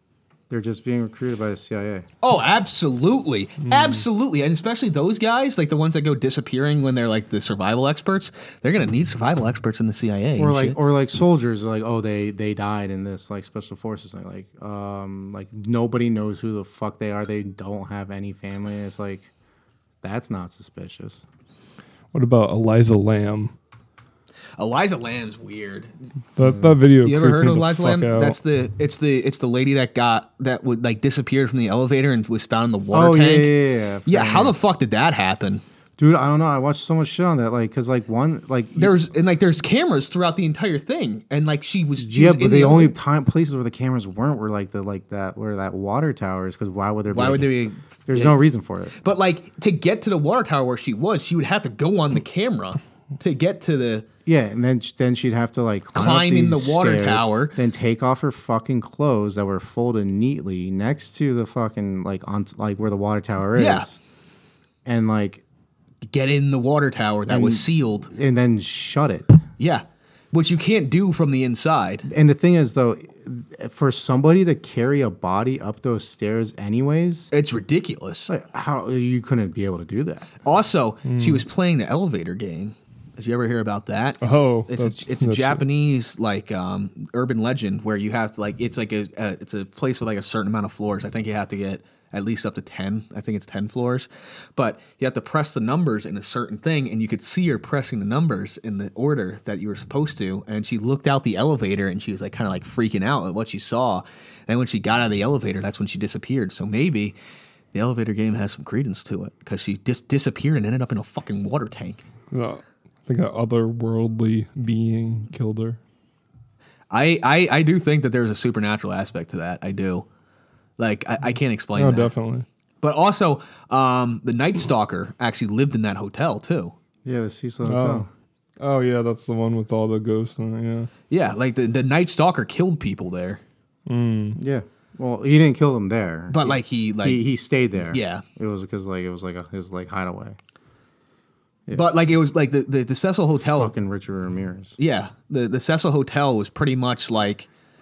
They're just being recruited by the CIA. Oh, absolutely, Hmm. absolutely, and especially those guys like the ones that go disappearing when they're like the survival experts. They're gonna need survival experts in the CIA. or and like shit. or like soldiers are like oh they they died in this like special forces thing like um like nobody knows who the fuck they are they don't have any family it's like that's not suspicious What about Eliza Lamb? Eliza Lamb's weird. That that video. You ever creeped heard me of the Eliza fuck Lamb? out. That's the it's the it's the lady that got that would like disappeared from the elevator and was found in the water oh yeah tank. yeah, yeah, yeah. yeah, how Fucking- the fuck did that happen? dude I don't know I watched so much shit on that like because like one like there's and like there's cameras throughout the entire thing, and like she was. She yeah was but in the only elevator. time places where the cameras weren't were like the like that where that water tower is because why would there Why be would there be? there's no reason for it But like to get to the water tower where she was, she would have to go on the camera to get to the. Yeah, and then sh- then she'd have to like climb, up Climb in these the water stairs, tower. then take off her fucking clothes that were folded neatly next to the fucking like on like where the water tower is, Yeah. and like Get in the water tower that Mm. was sealed. and then shut it. Yeah, which you can't do from the inside. And the thing is though, for somebody to carry a body up those stairs anyways, It's ridiculous. like how you couldn't be able to do that. Also, she Mm. was playing the elevator game. Did you ever hear about that? It's- Oh, it's that's- a, it's a that's- Japanese like um, urban legend where you have to like it's like a, a it's a place with like a certain amount of floors. I think you have to get at least up to ten. I think it's ten floors, but you have to press the numbers in a certain thing, and you could see her pressing the numbers in the order that you were supposed to. And she looked out the elevator, and she was like kind of like freaking out at what she saw. And when she got out of the elevator, that's when she disappeared. So maybe. The elevator game has some credence to it because she just disappeared and ended up in a fucking water tank. No, I think an otherworldly being killed her. I, I, I do think that there's a supernatural aspect to that. I do. Like, I, I can't explain No, that. Oh, definitely. But also, um, the Night Stalker actually lived in that hotel, too. Yeah, the Cecil Oh, Hotel. Oh yeah, that's the one with all the ghosts in it. Yeah. Yeah, like the, the Night Stalker killed people there, Yeah. Well, he didn't kill them there, but like he like he, he stayed there. Yeah. It was because like it was like a, his like hideaway. but like it was like the the, the Cecil Hotel. Fucking Richard Ramirez. Yeah, the the Cecil Hotel was pretty much like